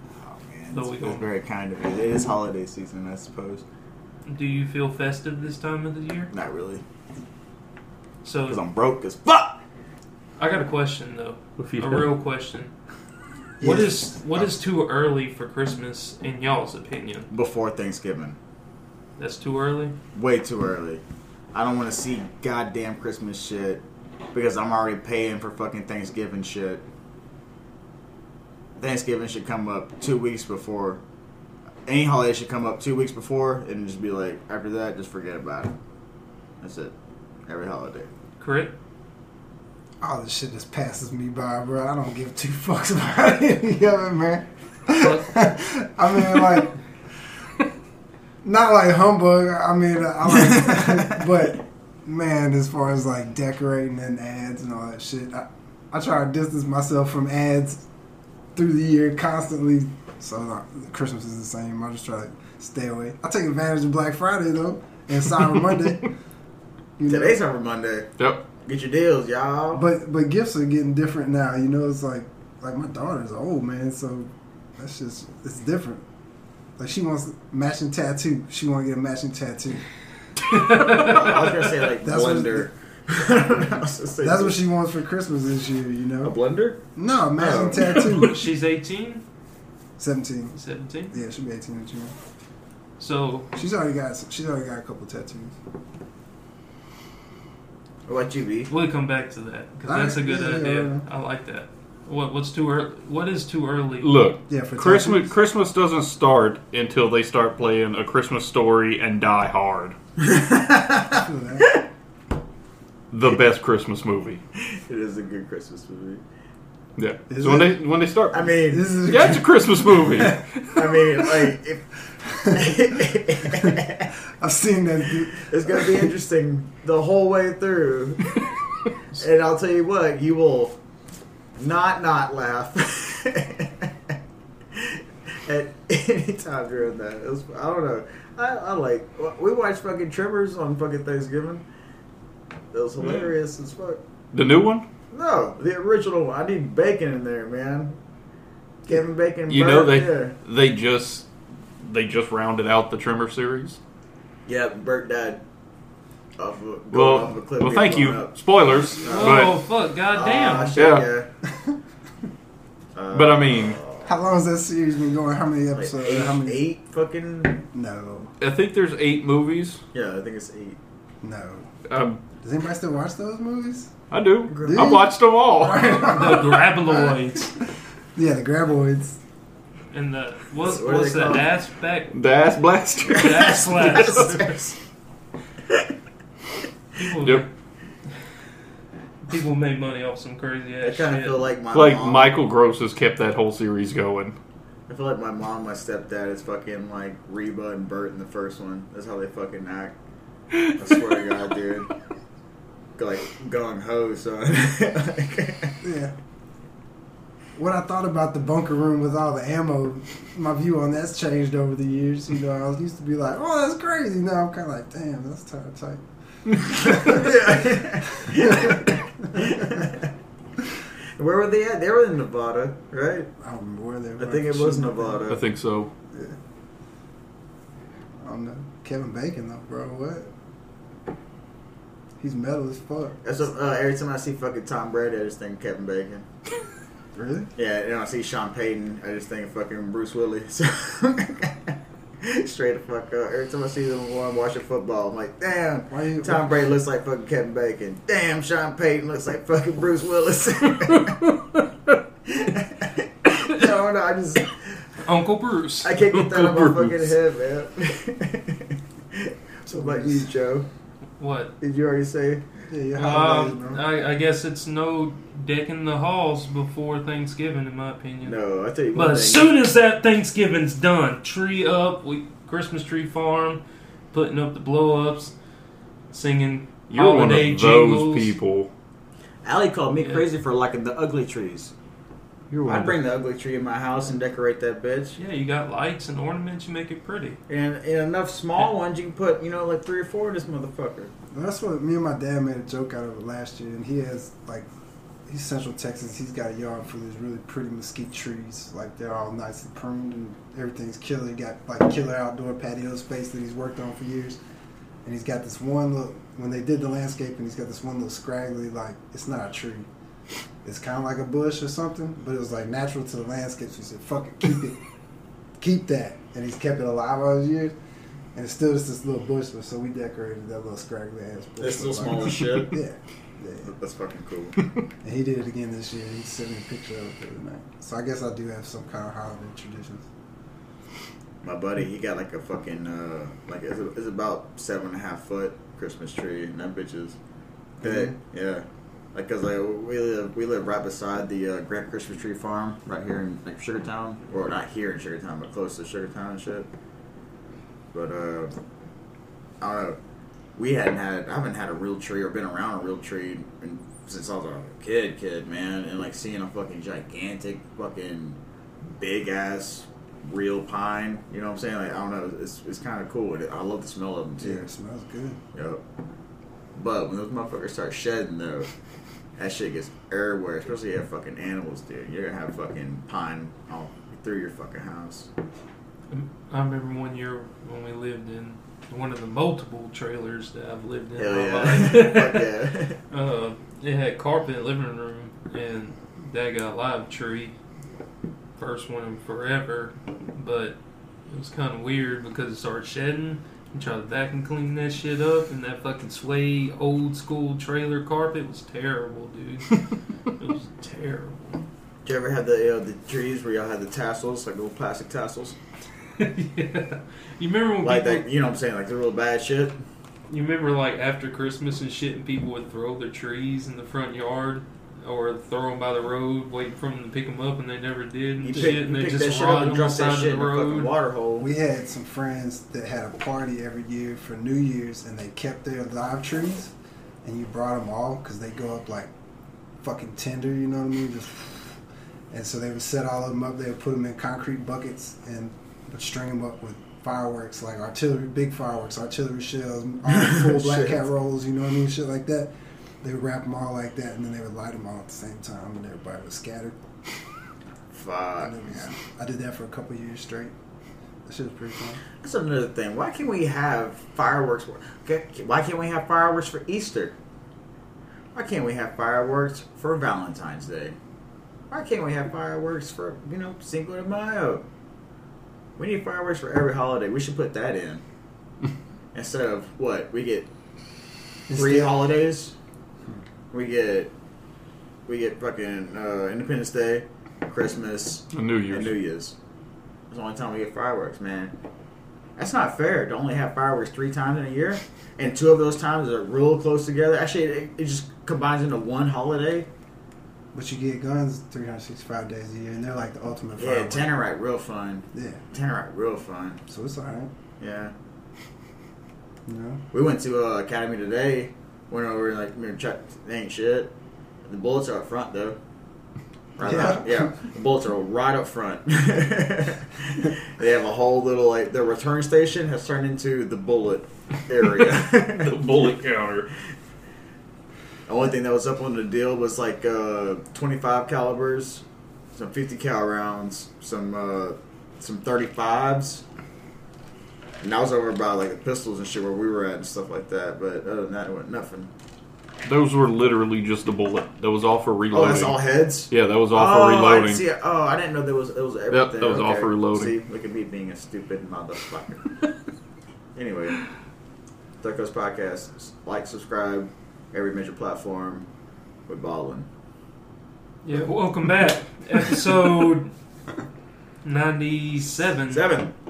Oh man, But it's, it's very kind of it. It is holiday season, I suppose. Do you feel festive this time of the year? Not really, So because I'm broke as fuck. I got a question though, If you a real question. What is what is too early for Christmas in y'all's opinion? before Thanksgiving? That's too early. Way too early. I don't want to see goddamn Christmas shit because I'm already paying for fucking Thanksgiving shit. Thanksgiving should come up two weeks before. Any holiday should come up two weeks before and just be like, after that, just forget about it. That's it. Every holiday. Correct. All this shit just passes me by, bro. I don't give two fucks about any of it, man. I mean, like, not like humbug. I mean, uh, I like, but man, as far as like decorating and ads and all that shit, I, I try to distance myself from ads through the year constantly. So like, Christmas is the same. I just try to stay away. I take advantage of Black Friday though and Cyber Monday. You know? Today's Cyber Monday. Yep. Get your deals, y'all. But but gifts are getting different now. You know, it's like like my daughter's old man, so that's just it's different. Like she wants matching tattoo. She want to get a matching tattoo. I was gonna say like That's what- blender. I was gonna say That's what she wants for Christmas this year. You know? a blender. no matching Oh. tattoo. She's 18, Seventeen. 17. Yeah, she'll be eighteen in June. So She's already got she's already got a couple tattoos. What about you, B? we'll come back to that because All that's a good yeah, idea. yeah, I like that. What what's too early? What is too early? Look, Yeah, for Christmas tattoos. Christmas doesn't start until they start playing a Christmas story and Die Hard, I feel that. The best Christmas movie. It is a good Christmas movie. Yeah. Is so when they when they start, I mean, This is yeah, it's a Christmas movie. I mean, like if I've seen that. it's gonna be interesting the whole way through, and I'll tell you what, you will not not laugh at any time during that. It was, I don't know. I, I like we watched fucking Tremors on fucking Thanksgiving. It was hilarious as fuck. the new one, No, the original one. I need bacon in there, man. Kevin Bacon. you know they yeah. they just they just rounded out the Tremors series. Yeah, Burt died. Off of, going Well, off a cliff well, thank you. up. Spoilers, Oh fuck! Goddamn! Shit, Yeah. yeah. Uh, But I mean- How long has that series been going? How many like episodes? eight, How many? eight fucking. No, I think there's eight movies. Yeah, I think it's eight. no. Um, Does anybody still watch those movies? I do. Do I you? watched them all. the Graboids. Yeah, the Graboids. and the what, What are what's they the called? ass back? The ass blaster. Ass slash. People, Yep. people made money off some crazy shit. I kind of feel like my like mom. Michael Gross has kept that whole series going. I feel like my mom, my stepdad is fucking like Reba and Burt in the first one. That's how they fucking act. I swear to God, dude. Like going ho, son. Yeah. What I thought about the bunker room with all the ammo, my view on that's changed over the years. You know, I was used to be like, "Oh, that's crazy." Now I'm kind of like, "Damn, that's kind of tight." Where were they at? They were in Nevada, right? I don't remember where they were. I think it was. Nevada. I think so. Yeah. I don't know. Kevin Bacon though, bro. What? He's metal as fuck. That's what, uh, every time I see fucking Tom Brady, I just think Kevin Bacon. Really? Yeah, and I see Sean Payton, I just think fucking Bruce Willis. Straight the fuck up. Every time I see them one watching football, I'm like, damn. Why you? Tom Brady looks like fucking Kevin Bacon. Damn, Sean Payton looks like fucking Bruce Willis. I don't know. I just Uncle Bruce. I can't get that out of my Uncle fucking head, man. so about you, Joe? What? Did you already say? Yeah, your Um. I, I guess it's no decking the halls before Thanksgiving, in my opinion. No, I tell you But as thing. soon as that Thanksgiving's done, tree up, we Christmas tree farm, putting up the blow ups, singing You're one of holiday those jingles. people. Allie called me Yeah. crazy for liking the ugly trees. You're I'd bring the ugly tree in my house and decorate that bitch. Yeah, you got lights and ornaments, you make it pretty. And, and enough small ones, you can put, you know, like three or four in this motherfucker. That's what me and my dad made a joke out of it last year, and he has like he's Central Texas. He's got a yard full of these really pretty mesquite trees. Like they're all nicely pruned and everything's killer. He got like killer outdoor patio space that he's worked on for years. And he's got this one look when they did the landscaping. He's got this one little scraggly like it's not a tree. It's kind of like a bush or something, but it was like natural to the landscape. So he said, "Fuck it, keep it, keep that." And he's kept it alive all these years. And it's still just this little bush, but so we decorated that little scraggly ass bush. It's still with, like- small as shit. Yeah, yeah. That's fucking cool. And he did it again this year. He sent me a picture of it the other night. So I guess I do have some kind of holiday traditions. My buddy, he got like a fucking uh, like it's, it's about seven and a half foot Christmas tree, and that bitch is big. Yeah, like cause like we live we live right beside the uh, Grant Christmas Tree Farm right here in like Sugartown, or not here in Sugartown, but close to Sugartown and shit. But uh, I don't know. We hadn't had I haven't had a real tree or been around a real tree in, since I was a kid, kid man, and like seeing a fucking gigantic fucking big ass real pine. You know what I'm saying? Like I don't know, it's it's kind of cool. I love the smell of them Yeah, too. it smells good. Yep. But when those motherfuckers start shedding though, that shit gets everywhere. Especially if you have fucking animals, dude. You're gonna have fucking pine all through your fucking house. I remember one year when we lived in one of the multiple trailers that I've lived in. Hell my yeah. life. Yeah. uh, it had carpet in the living room, and that got a live tree. First one in forever, but it was kind of weird because it started shedding. And tried to vacuum clean that shit up, and that fucking suede old school trailer carpet was terrible, dude. it was terrible. Did you ever have the uh, the trees where y'all had the tassels, like little plastic tassels? yeah, you remember when Like people, that, you know what I'm saying? Like the real bad shit. You remember like after Christmas and shit, and people would throw their trees in the front yard or throw them by the road, waiting for them to pick them up, and they never did. And You shit, pick, and they pick that just shit up rotted and on the drop side that of shit the in the fucking road. water hole. We had some friends that had a party every year for New Year's, and they kept their live trees, and you brought them all because they go up like fucking tender, you know what I mean? Just and so they would set all of them up. They would put them in concrete buckets and would string them up with fireworks, like artillery, big fireworks, artillery shells, full black cat rolls, you know what I mean? Shit like that. They would wrap them all like that, and then they would light them all at the same time, and everybody was scattered. Fuck. And it was, I did that for a couple years straight. That shit was pretty fun. That's another thing. Why can't we have fireworks? okay, Why can't we have fireworks for Easter? Why can't we have fireworks for Valentine's Day? Why can't we have fireworks for you know Cinco de Mayo? We need fireworks for every holiday. We should put that in instead of what we get three Instead- holidays. We get we get fucking uh, Independence Day, Christmas, And New Year's. and New Year's. That's the only time we get fireworks, man. That's not fair to only have fireworks three times in a year, and two of those times are real close together. Actually, it, it just combines into one holiday. But you get guns 365 days a year, and they're like the ultimate Yeah, firework. Tannerite, real fun. Yeah, Tannerite, real fun. so it's alright, Yeah, you know. we went to uh, Academy today. Went over and like we were check. They ain't shit. The bullets are up front though. Right Yeah. up- yeah. The bullets are right up front. they have a whole little like their return station has turned into the bullet area. the bullet counter. The only thing that was up on the deal was like uh, 25 calibers, some 50 cal rounds, some uh, some 35s, and that was over by like the pistols and shit where we were at and stuff like that. But other than that, it went nothing. Those were literally just a bullet. That was all for oh, reloading. Oh, reloading. that's all heads. Yeah, that was all oh, for reloading. didn't see it. Oh, I didn't know there was it was everything. Yep, that was all for reloading. See, look at me being a stupid motherfucker. anyway, Third Coast Podcast. Like, subscribe, every major platform with Baldwin. Yeah, welcome back. Episode 97. Seven.